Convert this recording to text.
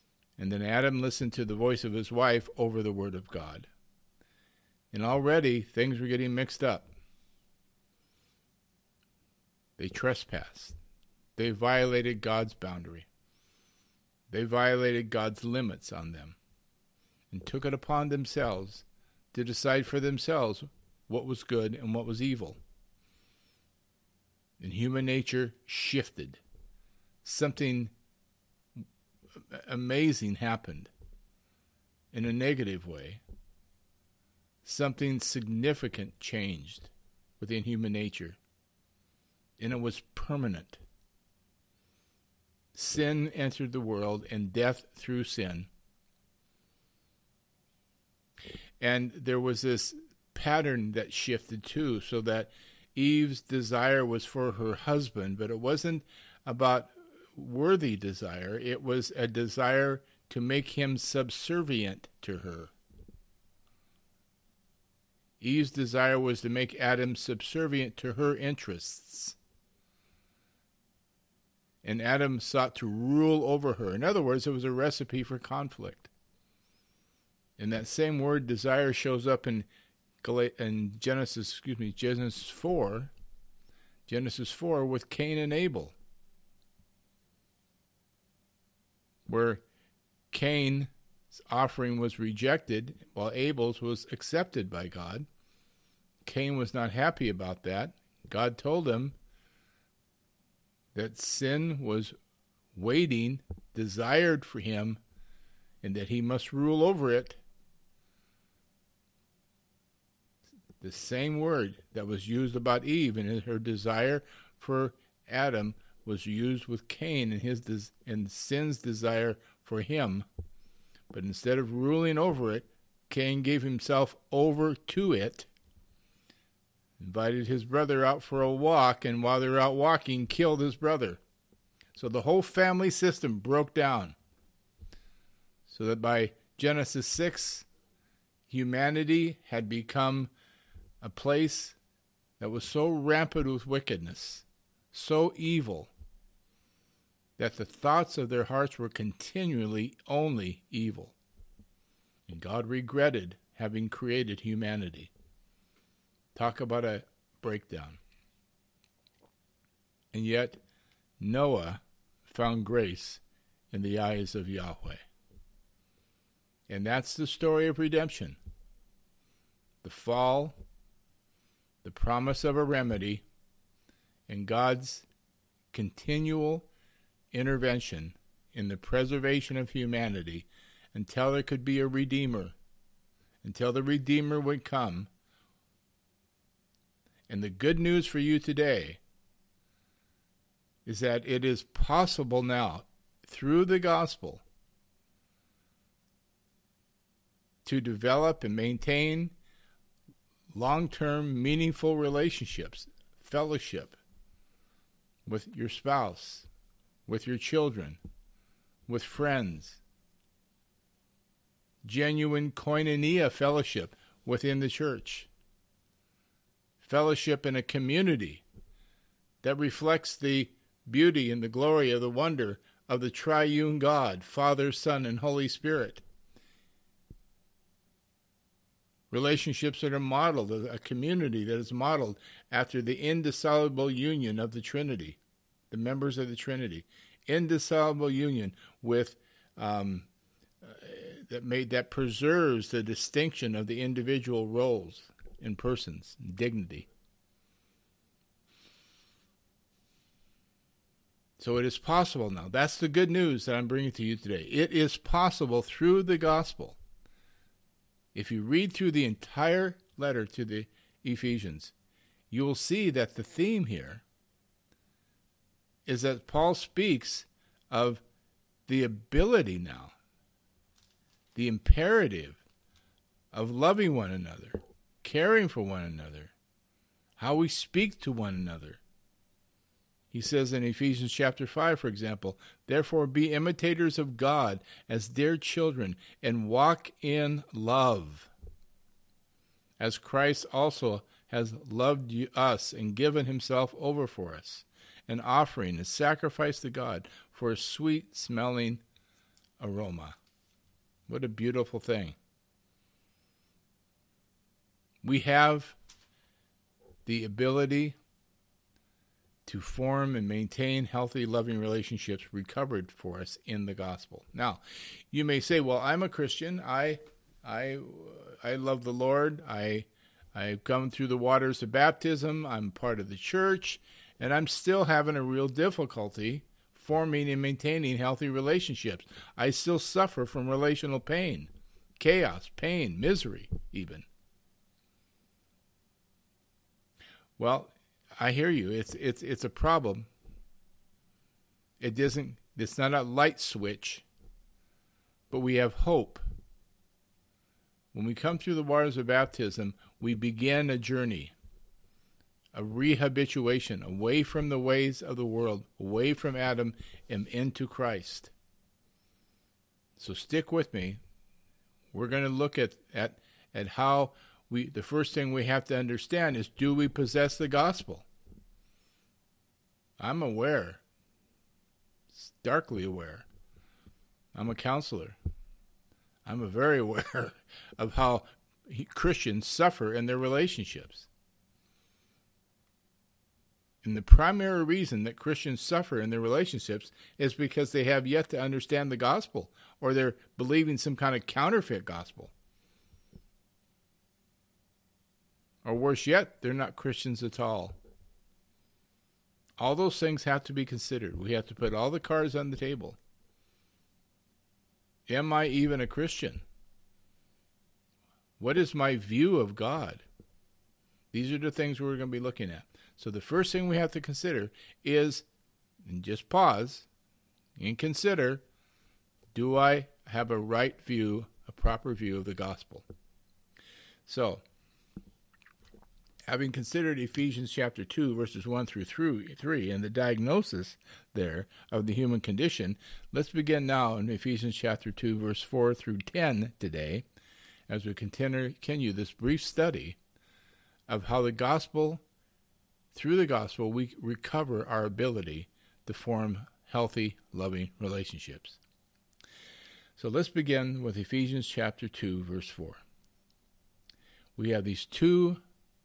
And then Adam listened to the voice of his wife over the word of God. And already things were getting mixed up. They trespassed. They violated God's boundary. They violated God's limits on them and took it upon themselves to decide for themselves what was good and what was evil. And human nature shifted. Something amazing happened in a negative way. Something significant changed within human nature, and it was permanent. Sin entered the world, and death through sin. And there was this pattern that shifted too, so that Eve's desire was for her husband, but it wasn't about worthy desire, it was a desire to make him subservient to her. Eve's desire was to make Adam subservient to her interests and Adam sought to rule over her. In other words, it was a recipe for conflict. And that same word desire shows up in in Genesis, excuse me, Genesis 4, Genesis 4 with Cain and Abel. Where Cain's offering was rejected while Abel's was accepted by God. Cain was not happy about that. God told him that sin was waiting, desired for him, and that he must rule over it. The same word that was used about Eve and her desire for Adam was used with Cain and his des- and sin's desire for him. But instead of ruling over it, Cain gave himself over to it invited his brother out for a walk, and while they were out walking, killed his brother. So the whole family system broke down. So that by Genesis 6, humanity had become a place that was so rampant with wickedness, so evil, that the thoughts of their hearts were continually only evil. And God regretted having created humanity. Talk about a breakdown. And yet, Noah found grace in the eyes of Yahweh. And that's the story of redemption the fall, the promise of a remedy, and God's continual intervention in the preservation of humanity until there could be a Redeemer, until the Redeemer would come and the good news for you today is that it is possible now, through the gospel, to develop and maintain long term, meaningful relationships, fellowship with your spouse, with your children, with friends, genuine koinonia fellowship within the church fellowship in a community that reflects the beauty and the glory of the wonder of the triune God, Father, Son, and Holy Spirit. Relationships that are modeled, a community that is modeled after the indissoluble union of the Trinity. the members of the Trinity, indissoluble union with um, uh, that made that preserves the distinction of the individual roles in persons, dignity. So it is possible now. That's the good news that I'm bringing to you today. It is possible through the gospel. If you read through the entire letter to the Ephesians, you will see that the theme here is that Paul speaks of the ability now, the imperative of loving one another, caring for one another, how we speak to one another. He says in Ephesians chapter 5, for example, Therefore be imitators of God as dear children, and walk in love, as Christ also has loved us and given himself over for us, an offering, a sacrifice to God for a sweet smelling aroma. What a beautiful thing. We have the ability to form and maintain healthy, loving relationships recovered for us in the gospel. Now, you may say, "Well, I'm a Christian. I, I, I love the Lord. I I've come through the waters of baptism. I'm part of the church, and I'm still having a real difficulty forming and maintaining healthy relationships. I still suffer from relational pain, chaos, pain, misery, even. Well, I hear you. It's it's it's a problem. It doesn't it's not a light switch, but we have hope. When we come through the waters of baptism, we begin a journey, a rehabituation away from the ways of the world, away from Adam, and into Christ. So stick with me. We're going to look at, at, at how we, the first thing we have to understand is do we possess the gospel? I'm aware, darkly aware. I'm a counselor. I'm very aware of how Christians suffer in their relationships. And the primary reason that Christians suffer in their relationships is because they have yet to understand the gospel or they're believing some kind of counterfeit gospel. Or worse yet, they're not Christians at all. All those things have to be considered. We have to put all the cards on the table. Am I even a Christian? What is my view of God? These are the things we're going to be looking at. So the first thing we have to consider is, and just pause and consider, do I have a right view, a proper view of the gospel? So, having considered Ephesians chapter 2, verses 1 through 3, and the diagnosis there of the human condition, let's begin now in Ephesians chapter 2, verse 4 through 10 today, as we continue this brief study of how the gospel, through the gospel, we recover our ability to form healthy, loving relationships. So let's begin with Ephesians chapter 2, verse 4. We have these two